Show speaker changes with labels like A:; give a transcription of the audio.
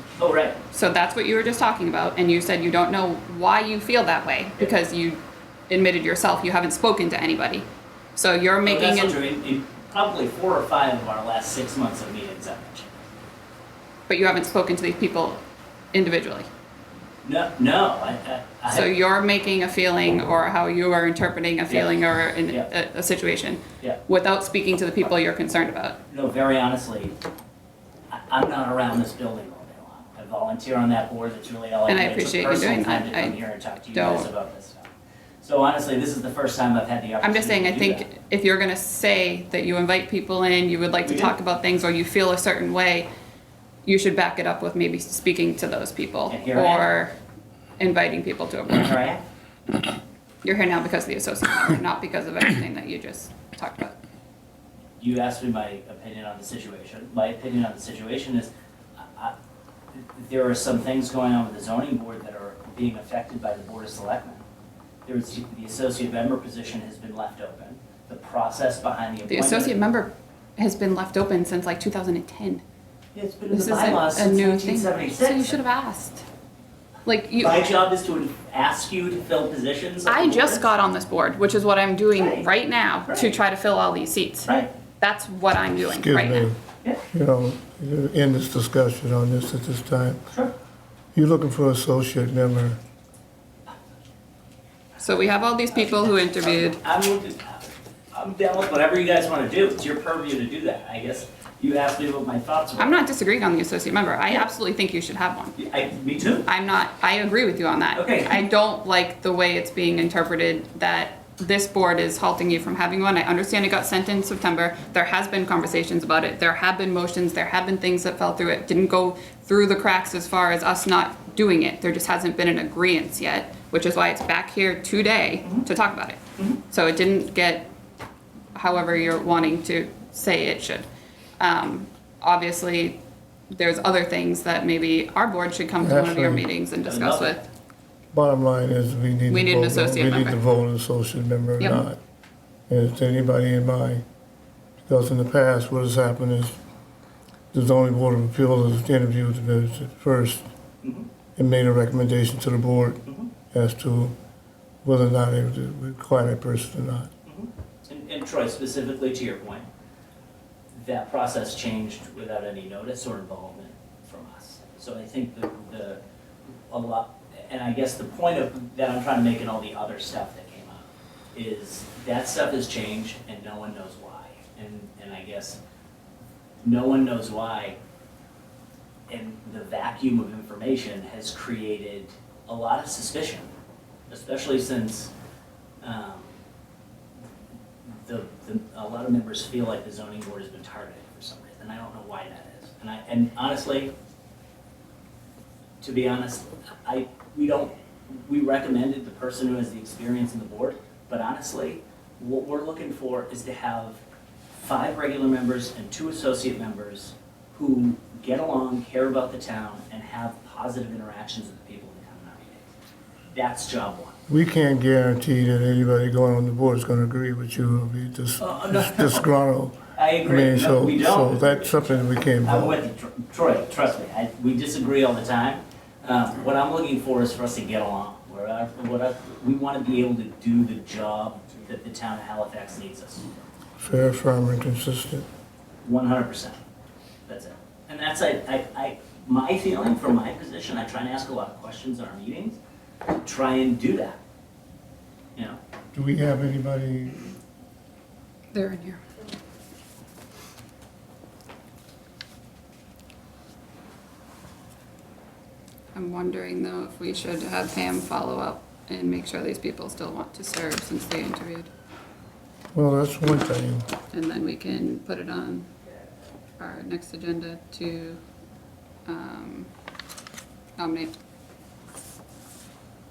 A: Oh, right.
B: So that's what you were just talking about, and you said you don't know why you feel that way, because you admitted yourself you haven't spoken to anybody. So you're
A: Well,
B: making
A: That's
B: it,
A: not true. In- in probably four or five of our last six months of meetings, I mentioned.
B: but you haven't spoken to these people individually.
A: No, no, I, I,
B: So
A: I,
B: you're making a feeling or how you are interpreting a feeling or an,
A: Yeah.
B: a, a situation
A: yeah,
B: without speaking to the people you're concerned about.
A: no, very honestly, I, I'm not around this building all day long. I volunteer on that board, that's really all I do.
B: And I
A: It took
B: appreciate you doing
A: personal time
B: that.
A: to come
B: I
A: here and talk to you guys
B: don't-
A: about this stuff. So honestly, this is the first time I've had the
B: I'm just
A: opportunity to do
B: saying, I think
A: that.
B: if you're gonna say that you invite people in, you would like to
A: We
B: talk
A: did.
B: about things, or you feel a certain way, you should back it up with maybe speaking to those people,
A: And here I am.
B: or inviting people to a board.
A: Here I am.
B: You're here now because of the associate member, not because of anything that you just talked about.
A: you asked me my opinion on the situation. My opinion on the situation is, I- I- there are some things going on with the zoning board that are being affected by the board of selectmen. There is, the associate member position has been left open. The process behind the
B: The
A: appointment.
B: associate member has been left open since like 2010.
A: It's been in
B: This
A: the
B: is a
A: bylaws
B: a
A: since
B: new thing.
A: nineteen
B: So you
A: seventy-six.
B: should have asked. Like, you,
A: My job is to ask you to fill positions. on
B: I
A: the
B: just
A: boards.
B: got on this board, which is what I'm doing
A: Right.
B: right now, to
A: Right.
B: try to fill all these seats.
A: Right,
B: That's what I'm doing
C: Excuse
B: right now.
C: me,
A: yeah,
C: you know, you end this discussion on this at this time.
A: sure.
C: You're looking for associate member.
B: So we have all these people who interviewed.
A: I'm, looking- I'm down with whatever you guys wanna do. It's your purview to do that. I guess you asked me what my thoughts were.
B: I'm not disagreeing on the associate member. I absolutely think you should have one.
A: I, me too.
B: I'm not, I agree with you on that.
A: Okay.
B: I don't like the way it's being interpreted that this board is halting you from having one. I understand it got sent in September. There has been conversations about it. There have been motions. There have been things that fell through. It didn't go through the cracks as far as us not doing it. There just hasn't been an agreeance yet, which is why it's back here today to talk about it. So it didn't get however you're wanting to say it should. Um, obviously, there's other things that maybe our board should come to one of your
C: Actually-
B: meetings and discuss with.
C: Bottom line is, we need to vote.
B: We need an associate
C: We need
B: member.
C: to vote an associate member or
B: Yep.
C: not. And is there anybody in mind? Because in the past, what has happened is the zoning board of appeals has interviewed the person first
A: Mhm.
B: Mm-hmm.
C: and made a recommendation to the board
A: Mhm.
C: as to whether or not they would require that person or not.
A: Mm-hmm. And, and Troy, specifically to your point, that process changed without any notice or involvement from us. So I think the, the, a lot, and I guess the point of, that I'm trying to make in all the other stuff that came up is that stuff has changed and no one knows why. And, and I guess no one knows why. And the vacuum of information has created a lot of suspicion, especially since, um, the, the, a lot of members feel like the zoning board has been targeted for some reason, and I don't know why that is. And I, and honestly, to be honest, I, we don't, we recommended the person who has the experience in the board, but honestly, what we're looking for is to have five regular members and two associate members who get along, care about the town, and have positive interactions with the people in the town. That's job one.
C: We can't guarantee that anybody going on the board is gonna agree with you or be dis-
A: Oh, no.
C: disgruntled.
A: I
C: I
A: agree,
C: mean,
A: no,
C: so,
A: we don't.
C: so that's something that we can't
A: I'm
C: vote.
A: with you, Tr- Troy, trust me, I, we disagree all the time. Uh, what I'm looking for is for us to get along, where I, what I, we wanna be able to do the job that the town of Halifax needs us,
C: Fair, firm, and consistent.
A: one hundred percent. That's it. And that's, I, I, I, my feeling from my position, I try and ask a lot of questions in our meetings, try and do that. You know,
C: Do we have anybody,
B: They're in here. I'm wondering though if we should have Pam follow up and make sure these people still want to serve since they interviewed.
C: well, that's one thing.
B: And then we can put it on our next agenda to um, nominate.